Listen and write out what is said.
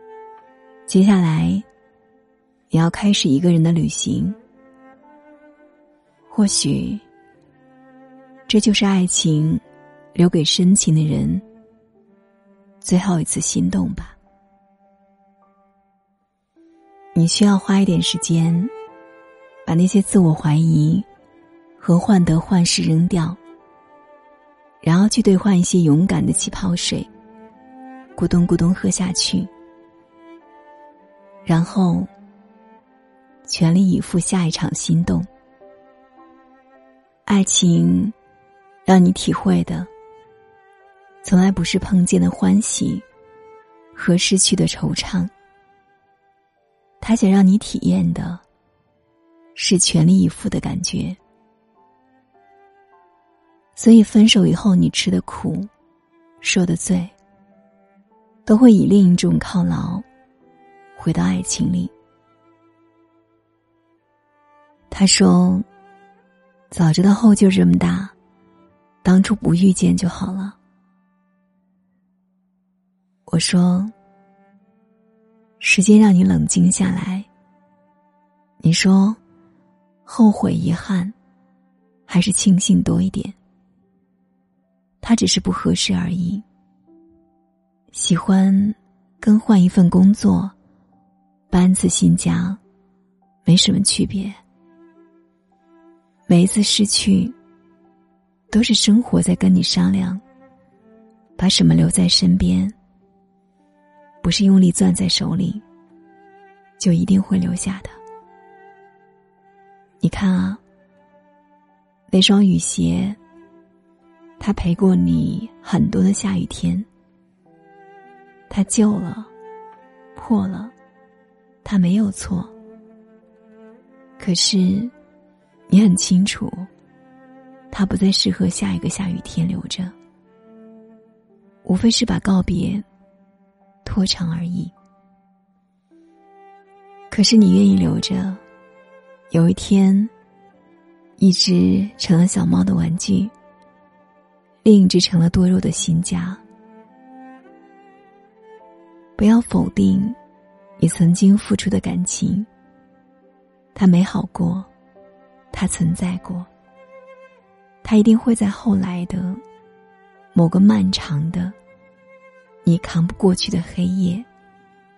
接下来，你要开始一个人的旅行。或许，这就是爱情留给深情的人最后一次心动吧。你需要花一点时间。把那些自我怀疑和患得患失扔掉，然后去兑换一些勇敢的气泡水，咕咚咕咚喝下去，然后全力以赴下一场心动。爱情让你体会的，从来不是碰见的欢喜和失去的惆怅，他想让你体验的。是全力以赴的感觉，所以分手以后，你吃的苦，受的罪，都会以另一种犒劳，回到爱情里。他说：“早知道后劲这么大，当初不遇见就好了。”我说：“时间让你冷静下来。”你说。后悔、遗憾，还是庆幸多一点。他只是不合适而已。喜欢更换一份工作，搬次新家，没什么区别。每一次失去，都是生活在跟你商量，把什么留在身边。不是用力攥在手里，就一定会留下的。你看啊，那双雨鞋，它陪过你很多的下雨天。它旧了，破了，它没有错。可是，你很清楚，它不再适合下一个下雨天留着，无非是把告别拖长而已。可是你愿意留着。有一天，一只成了小猫的玩具，另一只成了多肉的新家。不要否定你曾经付出的感情，它美好过，它存在过，它一定会在后来的某个漫长的、你扛不过去的黑夜，